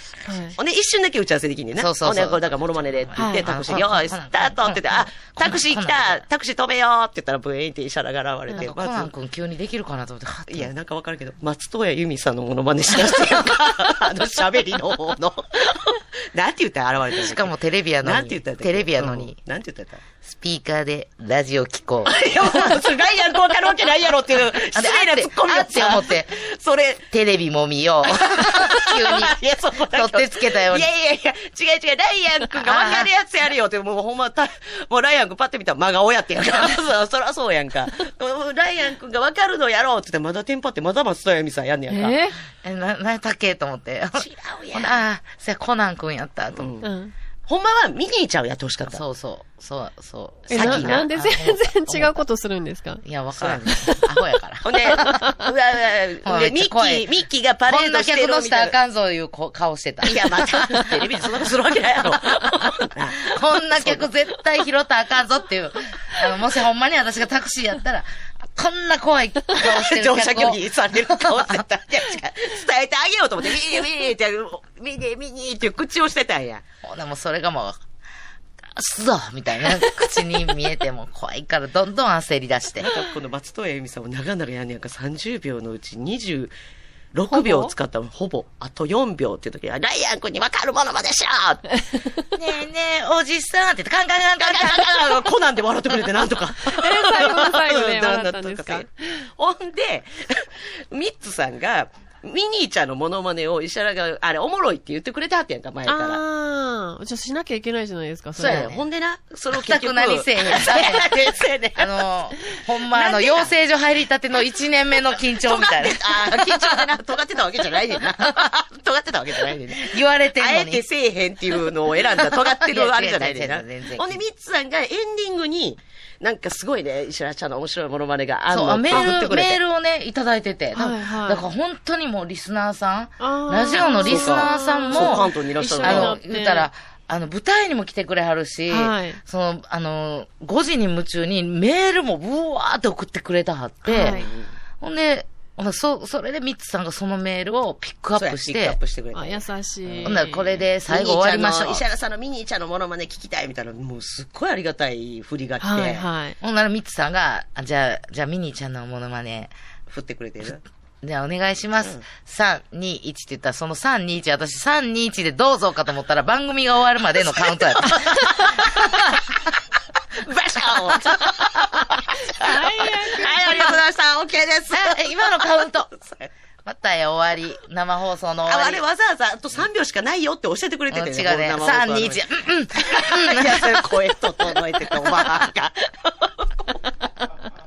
ほんで、一瞬だけ打ち合わせできんねんな。そうそうそうほんで、これだからモノマネでって言っはて、いはいタクシーで、よーい、スタートって言って、あ、タクシー来たタクシー止めようって言ったら、ブイーンって医者が現れなんてか、コナンま君急にできるかなと思って、はっず、いや、なんかわかるけど、松任谷由実さんのモノマネしだしてやんか。あの 喋りの方の。 なんて言ったら現れたのしかもテレビやのになんて言ったらテレビやのに。うんなんて言ったら スピーカーでラジオ聞こう。いや、もう、それダイアンわかるわけないやろっていう、失礼なツッコミをあって思って。それ、テレビも見よう。 急に。 いや、そこだけ取ってつけたようにいやいやいや、違う違う、ライアン君が分かるやつやるよって、もうほんま、たもうライアン君パッて見たら真顔やってやん か。そうそらそうやんか。もうライアン君が分かるのやろうって言って、まだテンパってまだ松任谷由実さんやんねやんか。ええ、な、なやったっけと思って。違うほやん。なああ、そやコナン君やったと思って。ーうん。ほんまはミニーちゃんをやってほしかった。そうそう、そう、そう。え、さっなきのなんで全然違うことするんですかいや、わからんそう。アホやから。ほん で、うわうわ、ほでらミめっッちゃキ怖いー、ミッキーがパレードしてるこんな客のみしたたいあな。かんぞいうこ顔してた。いや、また、テレビでそんなことするわけないや ろ。こんな客絶対拾ったらあかんぞっていう。あの、もしほんまに私がタクシーやったら、こんな怖い顔 してる客を乗車拒否される顔して た。いや違う伝えてあげようと思って、ミ ニーミニーって、ミニーミニーって口をしてたんや。ほなもうそれがもう、すぞみたいな口に見えても怖いからどんどん焦り出して。この松任谷由実さんも長々やんねやんか30秒のうち26秒使ったのほぼ、あと4秒っていう時は、ライアン君にわかるものまでしょってねえねえ、おじさんって言って、カンカンカンカンカンコナンで笑ってくれて、なんとか。最後の最後で 笑ったんですかほんで、 ミッツさんが、ミニーちゃんのモノマネを石原が、あれ、おもろいって言ってくれてはってやんか、前から。ああ、じゃあしなきゃいけないじゃないですか、そそうれ。やねほんでな、それを結全局。く何せえへん。せえねん。あの、ほんまあの、養成所入りたての1年目の緊張みたいな。あー緊張だな。尖ってたわけじゃないねんな。尖ってたわけじゃないねんな。言われてるあのえてに。せえへんっていうのを選んだ尖ってるあれじゃないねんないや違う違う違う全。然ほんで、ミッツさんがエンディングに、なんかすごいね、石原ちゃんの面白いモノマネがあるそう、のあってメ送ってーくル、れてメールをね、いただいてて。はいはいだから本当にもうリスナーさあん、ーラジオのリスナーさんそう関も、東にいらっしゃるあなの、言ったら、、あの、舞台にも来てくれはるし、はいその、あの、5時に夢中にメールもブワーって送ってくれたはって、はいほんで、ほなそ、それでミッツさんがそのメールをピックアップしそうやピックアてップ、してくれて。あ、優しい。ほんならこれで最後終わりましょうミニーちゃんの。石原さんのミニーちゃんのモノマネ聞きたいみたいな、もうすっごいありがたい振りが来て、はいはい。 ほんならミッツさんが、あじゃあ、じゃあミニーちゃんのモノマネ、振ってくれてる。じゃあお願いします。3、2、1って言ったら、その3、2、1、私3、2、1でどうぞかと思ったら番組が終わるまでのカウントやった。 バシャーンはい、ありがとうございました。OK です。え今のカウント。またや終わり。生放送の終あわあり。れわざわざあと3秒しかないよって教えてくれてうんて違うね。こんな3、もん2、1。うんうん。いや、それ声整えてたおばあが。